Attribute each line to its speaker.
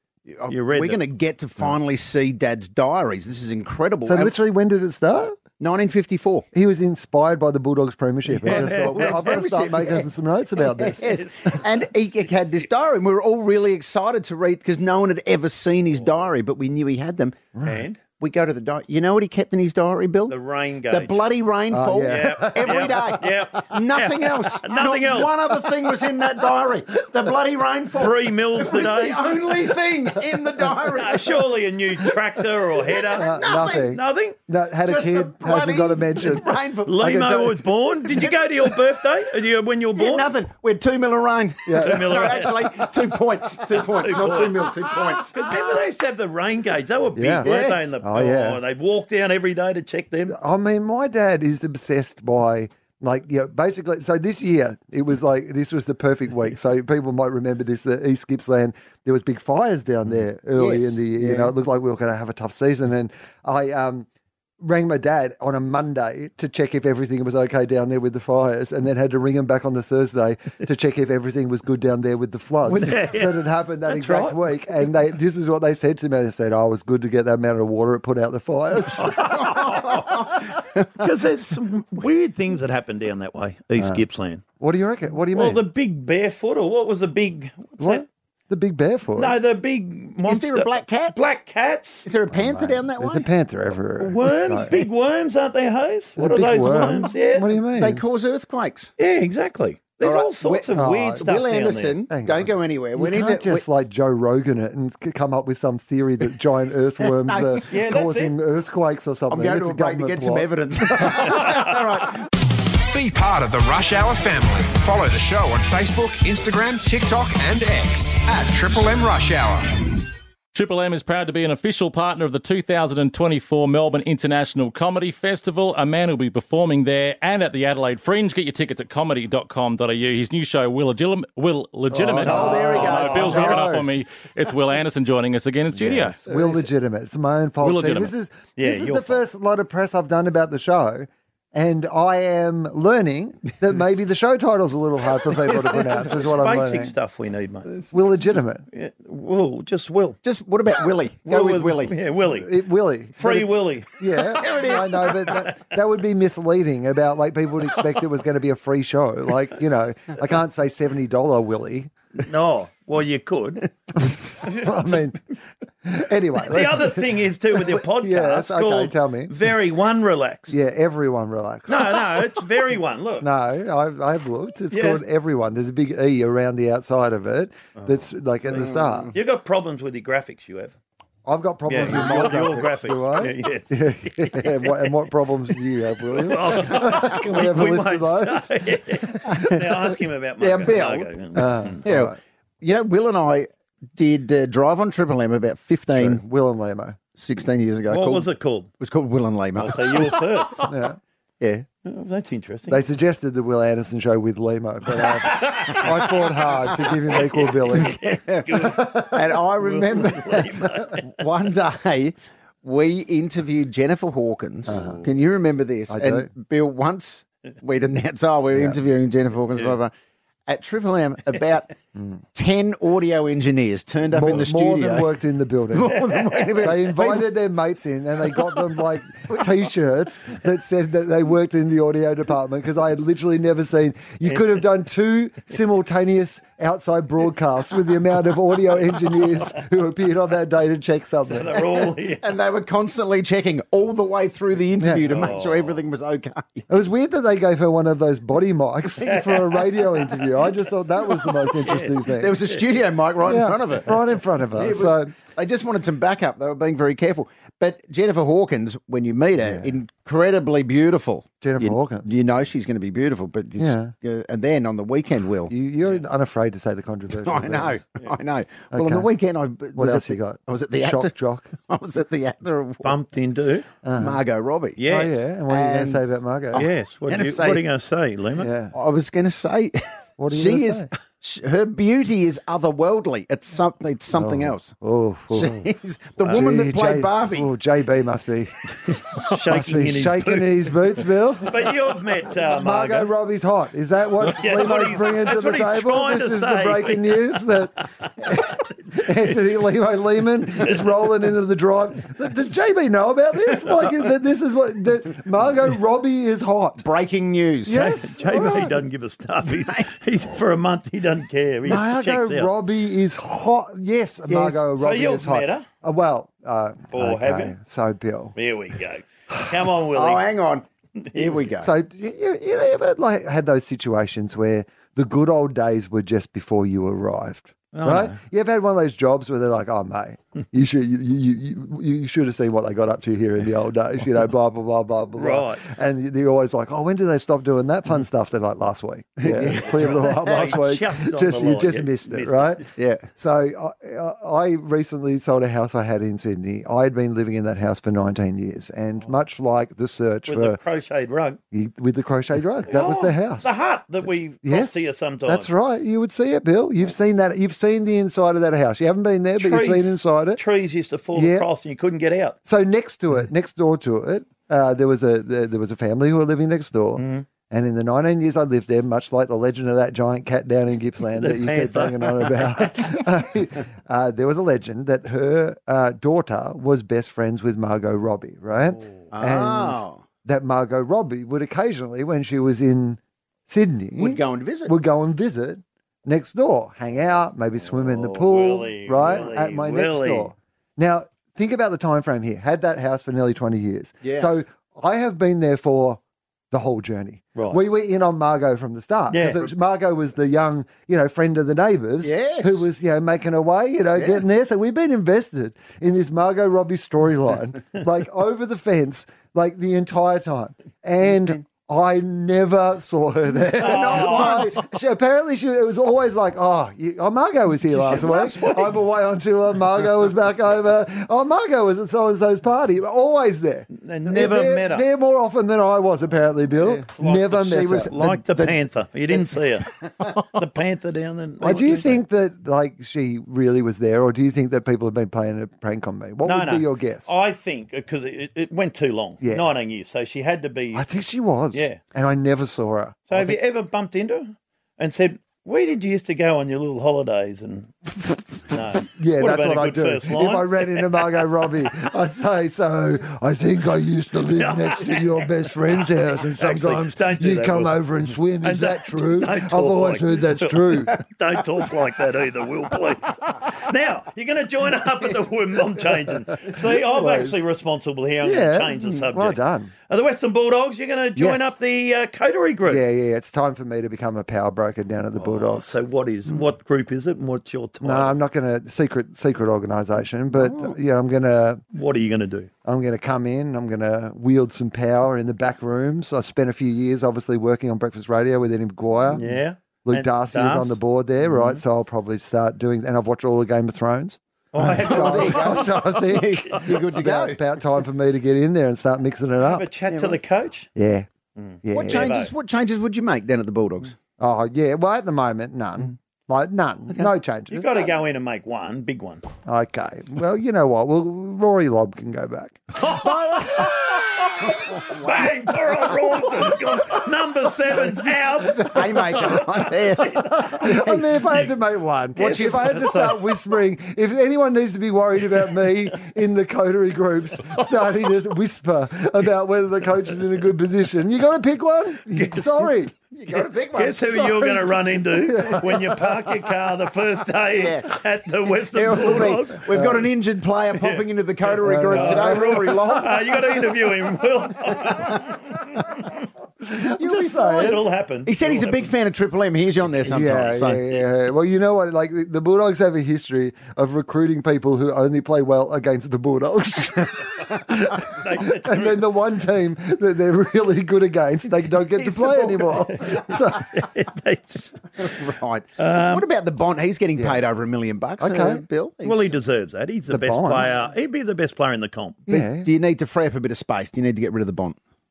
Speaker 1: You read Hmm.
Speaker 2: We're
Speaker 1: it.
Speaker 2: going to get to finally see Dad's diaries. This is incredible.
Speaker 3: So
Speaker 2: And-
Speaker 3: literally, when did it start?
Speaker 2: 1954.
Speaker 3: He was inspired by the Bulldogs premiership. I just thought, well, I've got to
Speaker 2: Premiership,
Speaker 3: start making
Speaker 2: yeah.
Speaker 3: some notes about this.
Speaker 2: Yes, and he he had this diary, and we were all really excited to read because no one had ever seen his diary, but we knew he had them.
Speaker 1: And
Speaker 2: We go to the diary. You know what he kept in his diary, Bill?
Speaker 1: the rain gauge.
Speaker 2: The bloody rainfall
Speaker 1: Yep,
Speaker 2: every day.
Speaker 1: yep, yep.
Speaker 2: Nothing else.
Speaker 1: Nothing
Speaker 2: Not
Speaker 1: else.
Speaker 2: One other thing was in that diary. The bloody rainfall.
Speaker 1: Three mils
Speaker 2: It was
Speaker 1: today.
Speaker 2: the only thing in the diary.
Speaker 1: Uh, surely a new tractor or
Speaker 3: Uh,
Speaker 1: header.
Speaker 3: nothing.
Speaker 1: Nothing.
Speaker 3: No, had a
Speaker 2: Just the
Speaker 3: kid, hasn't got
Speaker 2: bloody
Speaker 3: a mention.
Speaker 2: Rainfall.
Speaker 1: Limo was born. Did you go to your birthday? Did you- When you were
Speaker 2: Yeah,
Speaker 1: born?
Speaker 2: nothing. We had two mil of rain.
Speaker 1: Two mil of
Speaker 2: No,
Speaker 1: rain.
Speaker 2: actually, two points. Two points. not two
Speaker 1: points.
Speaker 2: mil. Two points.
Speaker 1: Because remember they used to have the rain gauge. They were big,
Speaker 3: Yeah.
Speaker 1: weren't
Speaker 2: Yes.
Speaker 1: they? In the,
Speaker 3: Oh, yeah.
Speaker 1: they'd walk down every day to check them.
Speaker 3: I mean, my dad is obsessed by like yeah, basically. So this year it was like this was the perfect week. So people might remember this. That East Gippsland there was big fires down there early
Speaker 2: Yes,
Speaker 3: in the year. You know, it looked like we were going to have a tough season, and I um. Rang my dad on a Monday to check if everything was okay down there with the fires, and then had to ring him back on the Thursday to check if everything was good down there with the floods. So it had happened that exact week, and they this is what they said to me. They said, "Oh, it was good to get that amount of water; it put out the fires."
Speaker 1: Because there's some weird things that happen down that way, East Gippsland.
Speaker 3: Uh, what do you reckon? What do you
Speaker 1: Well,
Speaker 3: mean?
Speaker 1: the big barefoot, or what was the big? What's
Speaker 3: What? The big barefoot.
Speaker 1: that? No, the big
Speaker 2: Is
Speaker 1: monster.
Speaker 2: there a black cat?
Speaker 1: Black cats.
Speaker 2: Is there a panther down that
Speaker 3: There's
Speaker 2: way?
Speaker 3: a panther everywhere.
Speaker 1: Worms,
Speaker 3: No.
Speaker 1: big worms, aren't they, Hayes?
Speaker 3: There's
Speaker 1: What
Speaker 3: a
Speaker 1: are
Speaker 3: big
Speaker 1: those
Speaker 3: worm.
Speaker 1: worms? Yeah.
Speaker 3: What do you mean?
Speaker 2: they cause earthquakes.
Speaker 1: Yeah, exactly. There's
Speaker 2: All right,
Speaker 1: all sorts
Speaker 2: Will-
Speaker 1: of weird
Speaker 3: oh,
Speaker 1: stuff.
Speaker 2: Will
Speaker 1: down there.
Speaker 2: Anderson,
Speaker 3: Hang
Speaker 2: don't
Speaker 3: on.
Speaker 2: go anywhere.
Speaker 3: you
Speaker 2: We need
Speaker 3: can't
Speaker 2: to. we-
Speaker 3: just like Joe Rogan it and c- come up with some theory that giant earthworms are
Speaker 1: Yeah, that's
Speaker 3: causing earthquakes or something.
Speaker 2: I'm going
Speaker 3: It's
Speaker 2: to a break to
Speaker 3: government
Speaker 2: get some
Speaker 3: plot.
Speaker 2: evidence. All right.
Speaker 4: Be part of the Rush Hour family. Follow the show on Facebook, Instagram, TikTok, and X at Triple M Rush Hour.
Speaker 5: Triple M is proud to be an official partner of the 2024 Melbourne International Comedy Festival. A man will be performing there and at the Adelaide Fringe. Get your tickets at comedy.com.au. His new show, Will, Legil- Will Legitimate.
Speaker 2: Oh, there he
Speaker 5: no,
Speaker 2: goes.
Speaker 5: Bill's rubbing
Speaker 3: No.
Speaker 5: off on me. It's Will Anderson joining us again in studio.
Speaker 3: Will legitimate. It's my own fault.
Speaker 5: Will
Speaker 3: See,
Speaker 5: legitimate.
Speaker 3: this is
Speaker 1: Yeah,
Speaker 3: this is the
Speaker 1: your fault.
Speaker 3: first lot of press I've done about the show, and I am learning that maybe the show title's a little hard for people to pronounce. is what I'm
Speaker 1: Basic
Speaker 3: learning.
Speaker 1: stuff we need, mate.
Speaker 3: Will legitimate.
Speaker 1: Yeah, Will, just Will.
Speaker 2: Just what about Willie? Go with Willie.
Speaker 1: Yeah, Willie.
Speaker 3: It, Willie.
Speaker 1: Free Willie.
Speaker 3: Yeah, I know, but that, that would be misleading. About like people would expect it was going to be a free show. Like you know, I can't say seventy dollar Willie.
Speaker 1: No, well, you could.
Speaker 3: I mean, anyway,
Speaker 1: The
Speaker 3: let's-
Speaker 1: other thing is too with your podcast.
Speaker 3: Yes, okay,
Speaker 1: called
Speaker 3: tell me.
Speaker 1: Very one relax.
Speaker 3: yeah, everyone relax.
Speaker 1: No, no, it's very one. Look,
Speaker 3: No, I've, I've looked. It's
Speaker 1: Yeah.
Speaker 3: called everyone. There's a big E around the outside of it.
Speaker 1: Oh,
Speaker 3: That's like at the start.
Speaker 1: you've got problems with your graphics. You have.
Speaker 3: I've got problems
Speaker 1: Yeah, your,
Speaker 3: with my
Speaker 1: your
Speaker 3: graphics. Do I?
Speaker 1: graphics. Yeah, yes.
Speaker 3: Yeah, and, what, and what problems do you have, William? Can we, have a
Speaker 1: Oh, We
Speaker 3: list of
Speaker 1: won't
Speaker 3: those?
Speaker 1: start. now ask him about
Speaker 2: Yeah,
Speaker 1: Marco.
Speaker 2: Bill.
Speaker 1: Marco.
Speaker 3: Uh,
Speaker 2: Yeah. You know, Will and I did uh, drive on Triple M about 15,
Speaker 3: Will and Lamo.
Speaker 2: 16 years ago.
Speaker 1: What
Speaker 2: called-
Speaker 1: was it called?
Speaker 2: It was called Will and Lima.
Speaker 1: So you were first.
Speaker 3: Yeah.
Speaker 2: Yeah.
Speaker 1: Oh, that's interesting.
Speaker 3: They suggested the Will Anderson show with Limo, but I, I fought hard to give him equal billing.
Speaker 2: And I remember one day we interviewed Jennifer Hawkins. Can you remember this?
Speaker 3: Uh-huh. I
Speaker 2: and Bill, once we'd announced, oh, we're interviewing Jennifer Hawkins, blah, blah. At Triple M, about 10 audio engineers turned up
Speaker 3: Hmm. More,
Speaker 2: in the
Speaker 3: more
Speaker 2: studio.
Speaker 3: than worked in the building. they invited their mates in and they got them like t-shirts that said that they worked in the audio department because I had literally never seen you could have done two simultaneous outside broadcasts with the amount of audio engineers who appeared on that day to check something.
Speaker 1: They're all here.
Speaker 2: and they were constantly checking all the way through the interview to make
Speaker 3: Oh.
Speaker 2: sure everything was okay.
Speaker 3: It was weird that they gave her one of those body mics for a radio interview. I just thought that was the most interesting thing.
Speaker 2: There was a studio mic right
Speaker 3: Yeah,
Speaker 2: in front of it.
Speaker 3: Right in front of her.
Speaker 2: It was-
Speaker 3: so
Speaker 2: they uh, just wanted some backup. They were being very careful. But Jennifer Hawkins, when you meet her, incredibly beautiful.
Speaker 3: Jennifer
Speaker 2: you,
Speaker 3: Hawkins.
Speaker 2: You know she's going to be beautiful. But it's, uh, and then on the weekend, Will.
Speaker 3: you, you're unafraid to say the controversial
Speaker 2: I know,
Speaker 3: things.
Speaker 2: I know. Well, on the
Speaker 3: Okay.
Speaker 2: weekend, I
Speaker 3: What
Speaker 2: was at
Speaker 3: else
Speaker 2: the,
Speaker 3: you got?
Speaker 2: I was at the
Speaker 3: Shock
Speaker 2: actor.
Speaker 3: Jock.
Speaker 2: I was at the actor of
Speaker 1: Bumped into.
Speaker 3: Uh,
Speaker 2: Margot Robbie.
Speaker 3: Oh,
Speaker 1: Yes.
Speaker 3: yeah. And what are you going
Speaker 2: And-
Speaker 3: to say about Margot?
Speaker 1: Yes. What are,
Speaker 2: Gonna
Speaker 1: you,
Speaker 2: say-
Speaker 1: what are you going to say, Lima?
Speaker 3: Yeah.
Speaker 2: I was going to say,
Speaker 3: What are you
Speaker 2: she
Speaker 3: gonna
Speaker 2: is
Speaker 3: say?
Speaker 2: Sh- Her beauty is otherworldly. It's something. It's something else.
Speaker 3: Oh, oh.
Speaker 2: She's the woman that
Speaker 3: Gee,
Speaker 2: played
Speaker 3: J-
Speaker 2: Barbie.
Speaker 3: Oh, JB must be, must
Speaker 1: shaking
Speaker 3: be
Speaker 1: in his
Speaker 3: shaking
Speaker 1: boot.
Speaker 3: in his boots, Bill.
Speaker 1: But you've met uh,
Speaker 3: Margot
Speaker 1: Margot.
Speaker 3: Robbie's hot. Is that what
Speaker 1: Yeah, that's what
Speaker 3: Limo's
Speaker 1: he's-
Speaker 3: bringing to
Speaker 1: that's
Speaker 3: the
Speaker 1: what he's
Speaker 3: table?
Speaker 1: trying
Speaker 3: This
Speaker 1: to
Speaker 3: is the
Speaker 1: say.
Speaker 3: breaking news that Anthony Limo Lehman is rolling into the drive. Th- Does JB know about this? Like, is that this is what that Margot Robbie is hot.
Speaker 2: Breaking news.
Speaker 3: Yes,
Speaker 1: JB
Speaker 3: all right.
Speaker 1: doesn't give a stuff. He's, he's for a month. He doesn't care. He just checks
Speaker 3: Margot
Speaker 1: out.
Speaker 3: Robbie is hot. Yes, Margot
Speaker 1: So
Speaker 3: Robbie
Speaker 1: you've
Speaker 3: is hot.
Speaker 1: met her?
Speaker 3: Uh, well, uh,
Speaker 1: Or have
Speaker 3: okay.
Speaker 1: you?
Speaker 3: So, Bill.
Speaker 1: There we go. Come on, Willie.
Speaker 2: Oh, hang on. Here we go.
Speaker 3: So you, you, you ever like had those situations where the good old days were just before you arrived,
Speaker 1: Oh,
Speaker 3: right? You ever had one of those jobs where they're like, "Oh, mate, you should you, you, you, you you should have seen what they got up to here in the old days," you know, blah blah blah blah blah. blah.
Speaker 1: Right.
Speaker 3: And they're always like, "Oh, when do they stop doing that fun stuff?" They're like, "Last week, yeah, cleared it all up last
Speaker 1: Right.
Speaker 3: week.
Speaker 1: Just on the
Speaker 3: Just you
Speaker 1: line,
Speaker 3: just
Speaker 1: yeah,
Speaker 3: missed it,
Speaker 1: missed it.
Speaker 3: right?
Speaker 2: Yeah.
Speaker 3: So I, I recently sold a house I had in Sydney. I had been living in that house for 19 years, and much like the search
Speaker 1: Oh. With
Speaker 3: for
Speaker 1: the crocheted rug. Oh,
Speaker 3: you- with the crochet rug. That was the house.
Speaker 1: The hut that we lost to you sometimes.
Speaker 3: That's right. You would see it, Bill. You've seen that. You've seen the inside of that house. You haven't been there, but you've
Speaker 1: Trees.
Speaker 3: seen inside it.
Speaker 1: Trees used to fall
Speaker 3: Yeah.
Speaker 1: across and you couldn't get out.
Speaker 3: So next to
Speaker 2: Mm-hmm.
Speaker 3: it, next door to it, uh, there was a there, there was a family who were living next door.
Speaker 2: Mm-hmm.
Speaker 3: And in the 19 years I lived there, much like the legend of that giant cat down in Gippsland that you keep
Speaker 1: panther.
Speaker 3: banging on about, uh, there was a legend that her uh, daughter was best friends with Margot Robbie, right? And
Speaker 2: oh,
Speaker 3: that Margot Robbie would occasionally, when she was in Sydney,
Speaker 2: would go and visit.
Speaker 3: would go and visit next door, hang out, maybe swim in the
Speaker 1: Oh,
Speaker 3: pool,
Speaker 1: Willy,
Speaker 3: right?
Speaker 1: Willy,
Speaker 3: at my
Speaker 1: Willy.
Speaker 3: next door. Now, think about the time frame here. Had that house for nearly 20 years.
Speaker 2: Yeah.
Speaker 3: So I have been there for the whole journey.
Speaker 1: Right.
Speaker 3: We were in on Margot from the start.
Speaker 1: Yeah.
Speaker 3: 'cause it was- Margot was the young, you know, friend of the neighbours
Speaker 2: Yes.
Speaker 3: who was, you know, making her way, you know,
Speaker 2: Yeah.
Speaker 3: getting there. So we've been invested in this Margot Robbie storyline, like over the fence, like the entire time. And I never saw her there. Not once. She, apparently, she it was always like, oh, you, oh Margot was here last week. I'm away on tour. Margot was back over. Oh, Margot was at so and so's party. Always there.
Speaker 1: They never
Speaker 3: They're-
Speaker 1: met her.
Speaker 3: They're more often than I was, apparently, Bill.
Speaker 1: Like
Speaker 3: never
Speaker 1: the-
Speaker 3: met
Speaker 1: she
Speaker 3: her.
Speaker 1: was like the, panther. You didn't see her. the panther down there.
Speaker 3: Well, do you think that like she really was there, or do you think that people have been playing a prank on me? What
Speaker 1: No,
Speaker 3: would
Speaker 1: no. Oh,
Speaker 3: be your guess? I,
Speaker 1: I think because it, it went too long.
Speaker 3: Yeah.
Speaker 1: 19 years. So she had to be.
Speaker 3: think she was.
Speaker 1: Yeah.
Speaker 3: and I never saw her.
Speaker 1: so have you ever bumped into her and said, where did you used to go on your little holidays? And no.
Speaker 3: Yeah,
Speaker 1: Would have
Speaker 3: that's
Speaker 1: been
Speaker 3: what
Speaker 1: a
Speaker 3: I
Speaker 1: good
Speaker 3: do.
Speaker 1: first
Speaker 3: If
Speaker 1: line.
Speaker 3: I ran into Margot Robbie, I'd say, "So I think I used to live next to your best friend's house, and
Speaker 1: Actually,
Speaker 3: sometimes
Speaker 1: don't do
Speaker 3: you
Speaker 1: that,
Speaker 3: come
Speaker 1: Will.
Speaker 3: over and swim. Is
Speaker 1: And don't-
Speaker 3: that true?
Speaker 1: don't
Speaker 3: I've
Speaker 1: talk
Speaker 3: always
Speaker 1: like-
Speaker 3: heard that's true."
Speaker 1: Don't talk like that either, Will, please. Now, you're going to join up at the whim. I'm changing. See, I'm actually responsible here. I'm going
Speaker 3: Yeah,
Speaker 1: to change the
Speaker 3: mm,
Speaker 1: subject.
Speaker 3: well done.
Speaker 1: Are the Western Bulldogs, you're going to join
Speaker 3: Yes.
Speaker 1: up the uh, Coterie group.
Speaker 3: Yeah, yeah. It's time for me to become a power broker down at the Bulldogs.
Speaker 1: Oh, So what is what group is it and what's your time?
Speaker 3: no, I'm not going to secret secret organisation, but
Speaker 1: Oh.
Speaker 3: yeah, I'm going to
Speaker 1: What are you going to do?
Speaker 3: I'm going to come in. I'm going to wield some power in the back rooms. I spent a few years, obviously, working on breakfast radio with Eddie McGuire.
Speaker 1: Yeah.
Speaker 3: Luke
Speaker 1: And Mm-hmm.
Speaker 3: Darcy was on the board there, right? So I'll probably start doing. And I've watched all the Game of Thrones.
Speaker 1: Oh, I
Speaker 3: So,
Speaker 1: have
Speaker 3: so I think
Speaker 2: You're good to
Speaker 3: about,
Speaker 2: go.
Speaker 3: about time for me to get in there and start mixing it up.
Speaker 1: a chat to the coach.
Speaker 3: Yeah, yeah.
Speaker 2: What changes? What changes would you make then at the Bulldogs?
Speaker 3: Oh, yeah. Well, at the moment,
Speaker 1: Mm.
Speaker 3: none. Like none, no changes.
Speaker 1: You've got to go in and make one big one.
Speaker 3: Okay. Well, you know what? Well, Rory Lobb can go back.
Speaker 1: Bang! Toro Rawson's gone. Number seven's out.
Speaker 2: Haymaker right there.
Speaker 3: I mean, if I had to make one, if I had to start whispering, if anyone needs to be worried about me in the coterie groups starting to whisper about whether the coach is in a good position, you got to pick one. Sorry.
Speaker 1: Guess who you're going to run into when you park your car the first day
Speaker 2: Yeah.
Speaker 1: at the
Speaker 2: It
Speaker 1: Western
Speaker 2: will be.
Speaker 1: Bulldogs?
Speaker 2: We've got an injured player popping into the coterie
Speaker 3: Oh,
Speaker 2: group today, Rory Long.
Speaker 1: Uh, you got to interview him. Will
Speaker 2: You'll be
Speaker 3: Just saying.
Speaker 2: fine.
Speaker 1: it'll happen?
Speaker 2: He said he's a big fan of Triple M. He's on there
Speaker 3: Yeah,
Speaker 2: sometimes. so.
Speaker 3: yeah, yeah. Well, you know what? Like the- the Bulldogs have a history of recruiting people who only play well against the Bulldogs,
Speaker 1: It'll
Speaker 3: and then the one team that they're really good against, they don't get to
Speaker 1: He's the
Speaker 3: play anymore. So,
Speaker 1: happen.
Speaker 2: Right. what about the Bond? He's getting paid over a million bucks.
Speaker 3: Okay.
Speaker 2: uh, Bill. He's-
Speaker 1: well, he deserves that. He's the,
Speaker 3: The
Speaker 1: best
Speaker 3: Bond.
Speaker 1: player. He'd be the best player in the comp.
Speaker 3: yeah.
Speaker 2: Do you need to free up a bit of space? Do you need to get rid of the Bond?